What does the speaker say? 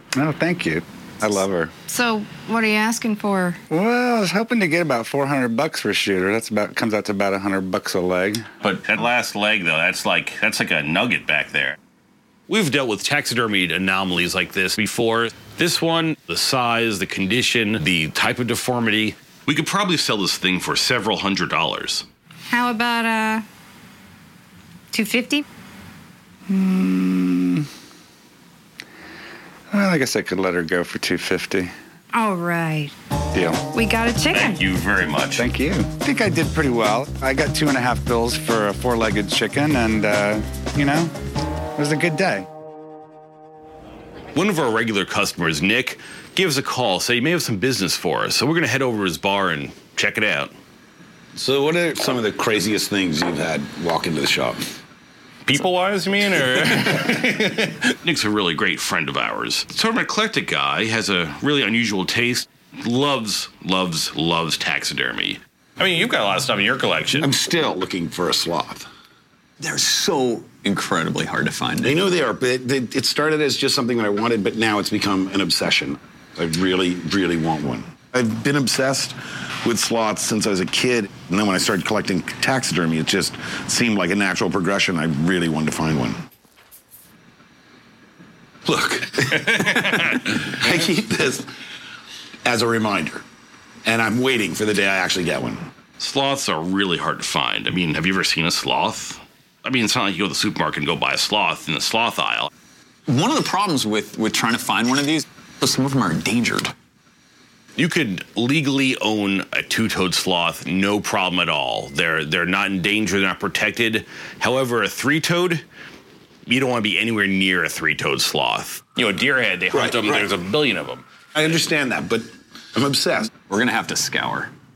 No, thank you. I love her. So, what are you asking for? Well, I was hoping to get about 400 bucks for shooter. That's about comes out to about 100 bucks a leg. But that last leg though, that's like that's like a nugget back there. We've dealt with taxidermied anomalies like this before. This one, the size, the condition, the type of deformity. We could probably sell this thing for several hundred dollars. How about uh, two fifty? Hmm. Well, I guess I could let her go for 250. All right, Deal. we got a chicken. Thank you very much. Thank you. I think I did pretty well. I got two and a half bills for a four-legged chicken, and uh, you know, it was a good day. One of our regular customers, Nick, gave us a call, said he may have some business for us. So we're going to head over to his bar and check it out. So, what are some of the craziest things you've had walk into the shop? People wise, you mean? Or? Nick's a really great friend of ours. Sort of an eclectic guy, has a really unusual taste, loves, loves, loves taxidermy. I mean, you've got a lot of stuff in your collection. I'm still looking for a sloth. They're so incredibly hard to find. I know they are, but it, it- it started as just something that I wanted, but now it's become an obsession. I really, really want one. I've been obsessed with sloths since I was a kid, and then when I started collecting taxidermy, it just seemed like a natural progression. I really wanted to find one. Look, I keep this as a reminder, and I'm waiting for the day I actually get one. Sloths are really hard to find. I mean, have you ever seen a sloth? I mean, it's not like you go to the supermarket and go buy a sloth in the sloth aisle. One of the problems with, with trying to find one of these, is some of them are endangered. You could legally own a two-toed sloth, no problem at all. They're they're not in danger, they're not protected. However, a three-toed, you don't want to be anywhere near a three-toed sloth. You know, deer head, they hunt Right, them. right. There's a billion of them. I understand that, but I'm obsessed. We're gonna have to scour.